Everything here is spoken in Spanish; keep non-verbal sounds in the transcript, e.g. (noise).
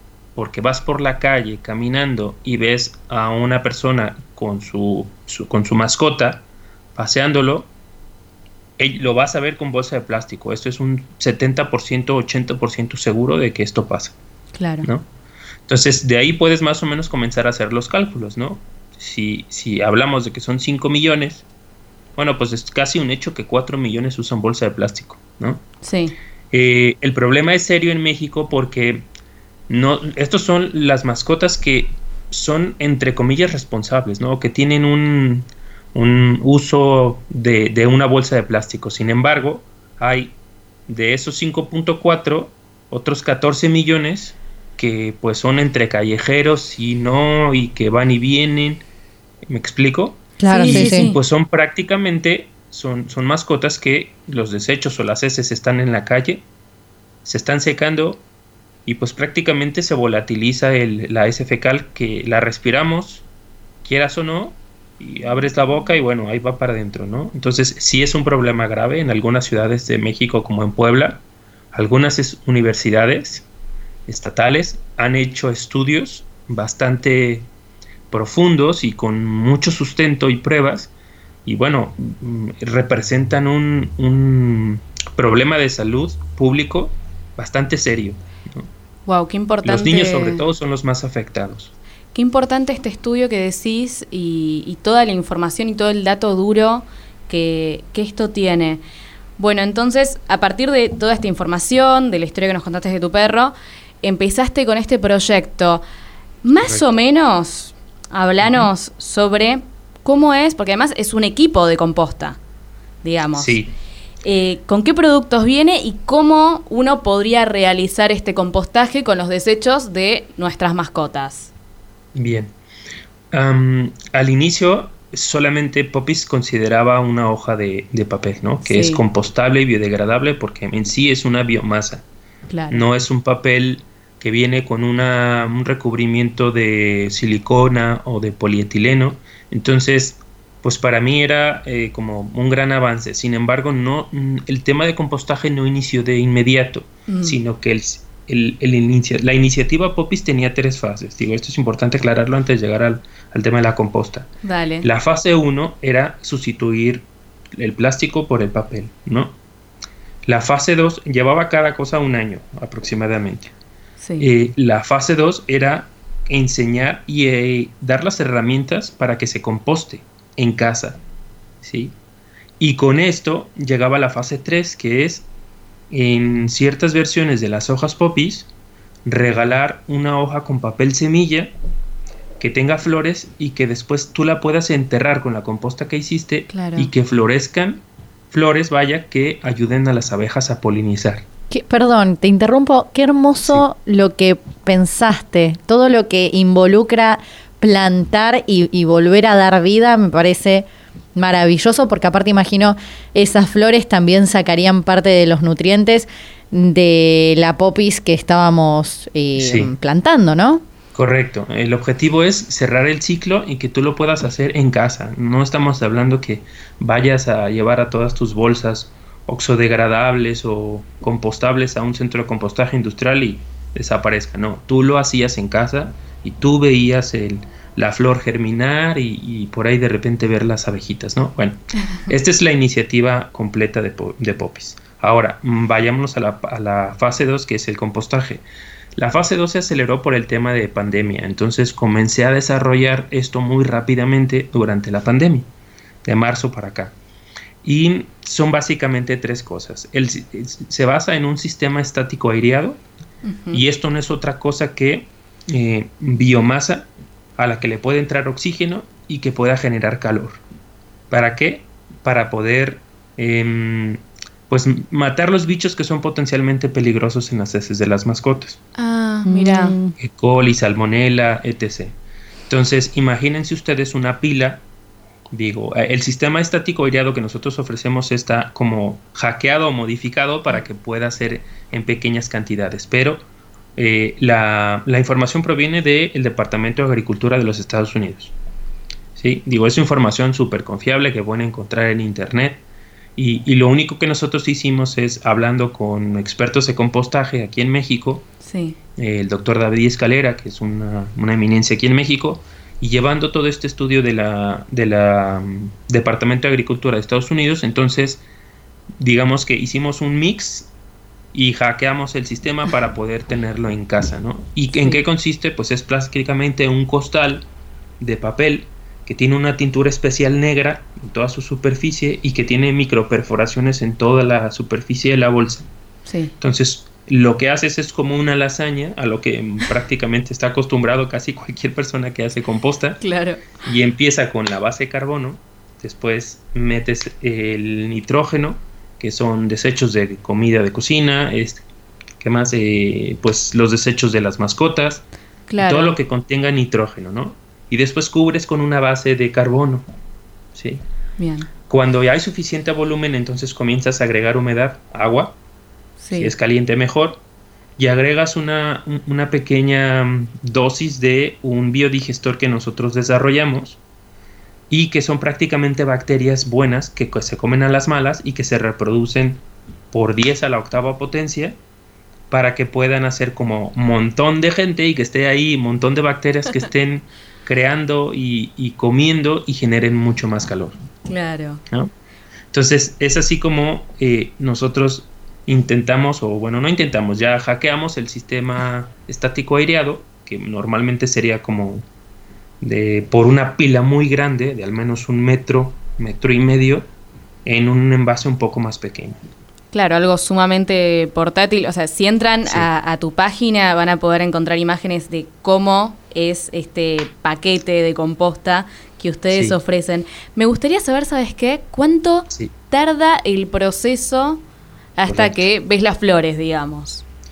porque vas por la calle caminando y ves a una persona con su, su- con su mascota paseándolo, lo vas a ver con bolsa de plástico. Esto es un 70%, 80% seguro de que esto pasa. claro. ¿no? Entonces, de ahí puedes más o menos comenzar a hacer los cálculos, ¿no? Si, si hablamos de que son 5 millones, bueno, pues es casi un hecho que 4 millones usan bolsa de plástico, ¿no? Sí, Eh, el problema es serio en México porque no, estos son las mascotas que son entre comillas responsables, ¿no? Que tienen un, un uso de, de una bolsa de plástico. Sin embargo, hay de esos 5.4, otros 14 millones que pues son entre callejeros y no, y que van y vienen. ¿Me explico? Claro, Sí, sí. Pues son prácticamente son, son mascotas que los desechos o las heces están en la calle, se están secando y pues prácticamente se volatiliza el, la S fecal que la respiramos, quieras o no, y abres la boca y bueno, ahí va para adentro, ¿no? Entonces sí es un problema grave en algunas ciudades de México como en Puebla, algunas universidades estatales han hecho estudios bastante profundos y con mucho sustento y pruebas y bueno, mm, representan un, un problema de salud público bastante serio. Wow, qué importante. Los niños sobre todo son los más afectados. Qué importante este estudio que decís y, toda la información y todo el dato duro que, que, esto tiene. Bueno, entonces, a partir de toda esta información, de la historia que nos contaste de tu perro, empezaste con este proyecto. Más o menos, hablanos sobre cómo es, porque además es un equipo de composta, digamos. Sí. Eh, ¿Con qué productos viene y cómo uno podría realizar este compostaje con los desechos de nuestras mascotas? Bien. al inicio solamente Popis consideraba una hoja de, papel, ¿no? Que es compostable y biodegradable porque en sí es una biomasa. No es un papel que viene con una, un recubrimiento de silicona o de polietileno. Entonces, pues para mí era eh, como un gran avance. Sin embargo, no, el tema de compostaje no inició de inmediato, mm. sino que el, la iniciativa Popis tenía tres fases. Digo, esto es importante aclararlo antes de llegar al, tema de la composta. La fase 1 era sustituir el plástico por el papel, ¿no? La fase 2 llevaba cada cosa un año aproximadamente. Eh, la fase 2 era enseñar y eh, dar las herramientas para que se composte en casa. ¿sí? Y con esto llegaba la fase 3, que es en ciertas versiones de las hojas popis, regalar una hoja con papel semilla que tenga flores y que después tú la puedas enterrar con la composta que hiciste y que florezcan flores, vaya, que ayuden a las abejas a polinizar. perdón, te interrumpo. Qué hermoso lo que pensaste, todo lo que involucra plantar y, volver a dar vida me parece maravilloso porque aparte imagino esas flores también sacarían parte de los nutrientes de la popis que estábamos eh, plantando, ¿no? Correcto. El objetivo es cerrar el ciclo y que tú lo puedas hacer en casa. No estamos hablando que vayas a llevar a todas tus bolsas oxodegradables o compostables a un centro de compostaje industrial y desaparezca. No, tú lo hacías en casa y tú veías el, la flor germinar y, por ahí de repente ver las abejitas, ¿no? Bueno, (laughs) esta es la iniciativa completa de, de Popis. Ahora, mm, vayámonos a la, a la fase 2, que es el compostaje. La fase 2 se aceleró por el tema de pandemia, entonces comencé a desarrollar esto muy rápidamente durante la pandemia, de marzo para acá. Y son básicamente tres cosas. El, se basa en un sistema estático aireado, y esto no es otra cosa que eh, biomasa a la que le puede entrar oxígeno y que pueda generar calor. ¿Para qué? Para poder em, pues matar los bichos que son potencialmente peligrosos en las heces de las mascotas. Ah, mira. E. coli, salmonella, etc. Entonces, imagínense ustedes una pila, digo, eh, el sistema estático aireado que nosotros ofrecemos está como hackeado o modificado para que pueda ser en pequeñas cantidades, pero eh, la, información proviene del Departamento de Agricultura de los Estados Unidos. ¿Sí? Digo, es información súper confiable que pueden encontrar en Internet. Y, lo único que nosotros hicimos es, hablando con expertos de compostaje aquí en México, el doctor David Escalera, que es una, eminencia aquí en México, y llevando todo este estudio de la, de la mm, Departamento de Agricultura de Estados Unidos, entonces digamos que hicimos un mix y hackeamos el sistema para poder tenerlo en casa, ¿no? ¿Y en qué consiste? Pues es prácticamente un costal de papel que tiene una tintura especial negra en toda su superficie y que tiene microperforaciones en toda la superficie de la bolsa. Sí. Entonces, lo que haces es como una lasaña, a lo que prácticamente está acostumbrado casi cualquier persona que hace composta. Claro. Y empieza con la base de carbono, después metes el nitrógeno, que son desechos de comida de cocina, es, ¿qué más? Eh, pues los desechos de las mascotas, todo lo que contenga nitrógeno, ¿no? Y después cubres con una base de carbono, ¿sí? Bien. Cuando ya hay suficiente volumen, entonces comienzas a agregar humedad, agua. Si es caliente, mejor. Y agregas una, una pequeña mm, dosis de un biodigestor que nosotros desarrollamos y que son prácticamente bacterias buenas que se comen a las malas y que se reproducen por 10 a la octava potencia para que puedan hacer como un montón de gente y que esté ahí un montón de bacterias que estén (laughs) creando y, comiendo y generen mucho más calor. Claro. Entonces es así como eh, nosotros intentamos, o bueno, no intentamos, ya hackeamos el sistema estático aireado, que normalmente sería como de, por una pila muy grande, de al menos un metro, metro y medio, en un envase un poco más pequeño. Claro, algo sumamente portátil. O sea, si entran a, tu página van a poder encontrar imágenes de cómo es este paquete de composta que ustedes ofrecen. Me gustaría saber, ¿sabes qué? ¿Cuánto tarda el proceso hasta que ves las flores, digamos?